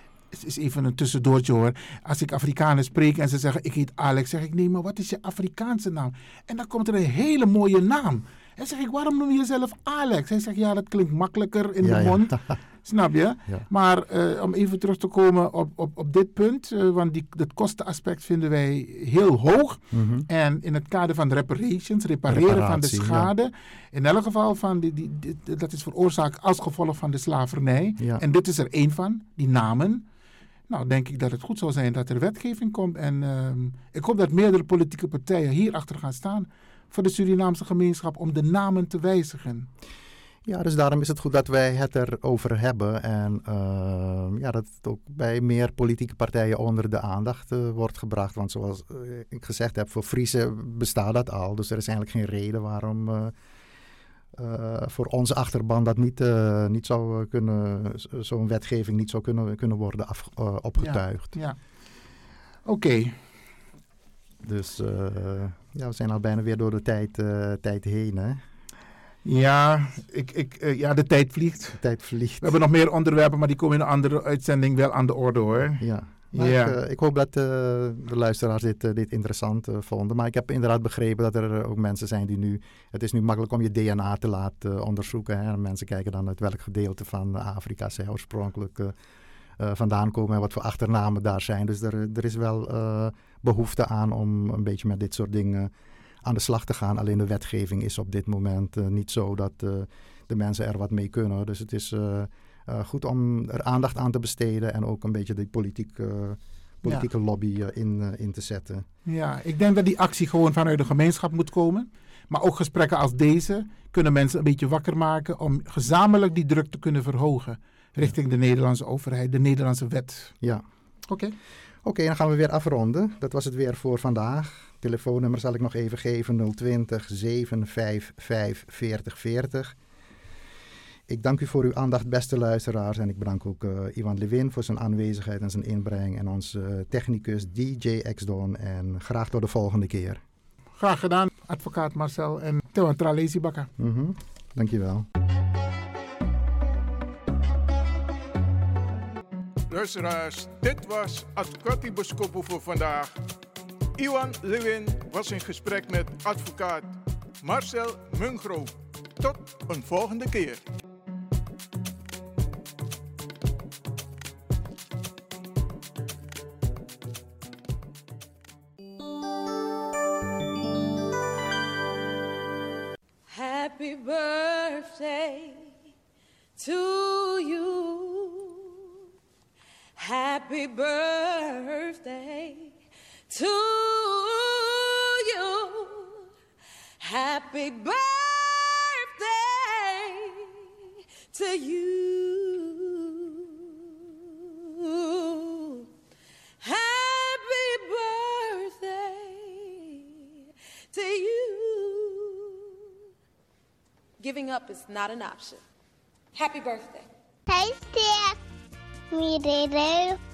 Het is even een tussendoortje hoor. Als ik Afrikanen spreek en ze zeggen: Ik heet Alex, zeg ik: Nee, maar wat is je Afrikaanse naam? En dan komt er een hele mooie naam. En zeg ik: Waarom noem je jezelf Alex? Hij zegt: Ja, dat klinkt makkelijker in Ja, de ja. mond. Snap je? Ja. Maar eh, om even terug te komen op, op, op dit punt, eh, want die, dat kostenaspect vinden wij heel hoog. Mhm. En in het kader van reparations, repareren van de ja. schade, in elk geval van die, die, die- dat is veroorzaakt als gevolg van de slavernij. Ja. En dit is er één van, die namen. Nou, denk ik dat het goed zou zijn dat er wetgeving komt. En ehm, ik hoop dat meerdere politieke partijen hierachter gaan staan voor de Surinaamse gemeenschap om de namen te wijzigen. Ja, dus daarom is het goed dat wij het erover hebben. En ehm, ja, dat het ook bij meer politieke partijen onder de aandacht eh, wordt gebracht. Want zoals eh, ik gezegd heb, voor Friese bestaat dat al. Dus er is eigenlijk geen reden waarom eh, voor onze achterban dat niet, eh, niet zou eh, kunnen, zo'n wetgeving niet zou kunnen, kunnen worden af, eh, opgetuigd. Ja, ja. Oké, Dus eh, ja, we zijn al bijna weer door de tijd, eh, tijd heen. Hè? ja, ik, ik, eh, ja, de tijd vliegt. De tijd vliegt. We hebben nog meer onderwerpen, maar die komen in een andere uitzending wel aan de orde hoor. Ja. Maar Ja. ik, eh, ik hoop dat eh, de luisteraars dit, eh, dit interessant vonden. Maar ik heb inderdaad begrepen dat er ook mensen zijn die nu... Het is nu makkelijk om je DNA te laten onderzoeken. Hè? En mensen kijken dan uit welk gedeelte van Afrika zij oorspronkelijk vandaan komen... en wat voor achternamen daar zijn. Dus er, er is wel eh, behoefte aan om een beetje met dit soort dingen aan de slag te gaan. Alleen de wetgeving is op dit moment niet zo dat de mensen er wat mee kunnen. Dus het is... eh, goed om er aandacht aan te besteden en ook een beetje die politiek, eh, politieke lobby eh, in, in te zetten. Ja, ik denk dat die actie gewoon vanuit de gemeenschap moet komen. Maar ook gesprekken als deze kunnen mensen een beetje wakker maken om gezamenlijk die druk te kunnen verhogen richting de Nederlandse overheid, de Nederlandse wet. Ja. Oké. Oké, dan gaan we weer afronden. Dat was het weer voor vandaag. Telefoonnummer zal ik nog even geven: 020 755 4040. Ik dank u voor uw aandacht, beste luisteraars. En ik bedank ook eh, Ivan Levin voor zijn aanwezigheid en zijn inbreng. En onze eh, technicus DJ X-Don. En graag tot de volgende keer. Graag gedaan, advocaat Marcel en Tewan Tralezi Bakka. Mhm. Dankjewel. Luisteraars, dit was Advocati Boskopo voor vandaag. Iwan Lewin was in gesprek met advocaat Marcel Mungro. Tot een volgende keer. Birthday to you. Happy birthday to you. Happy birthday to you. Giving up is not an option. Happy birthday. Hey, Steph. Me, Dede.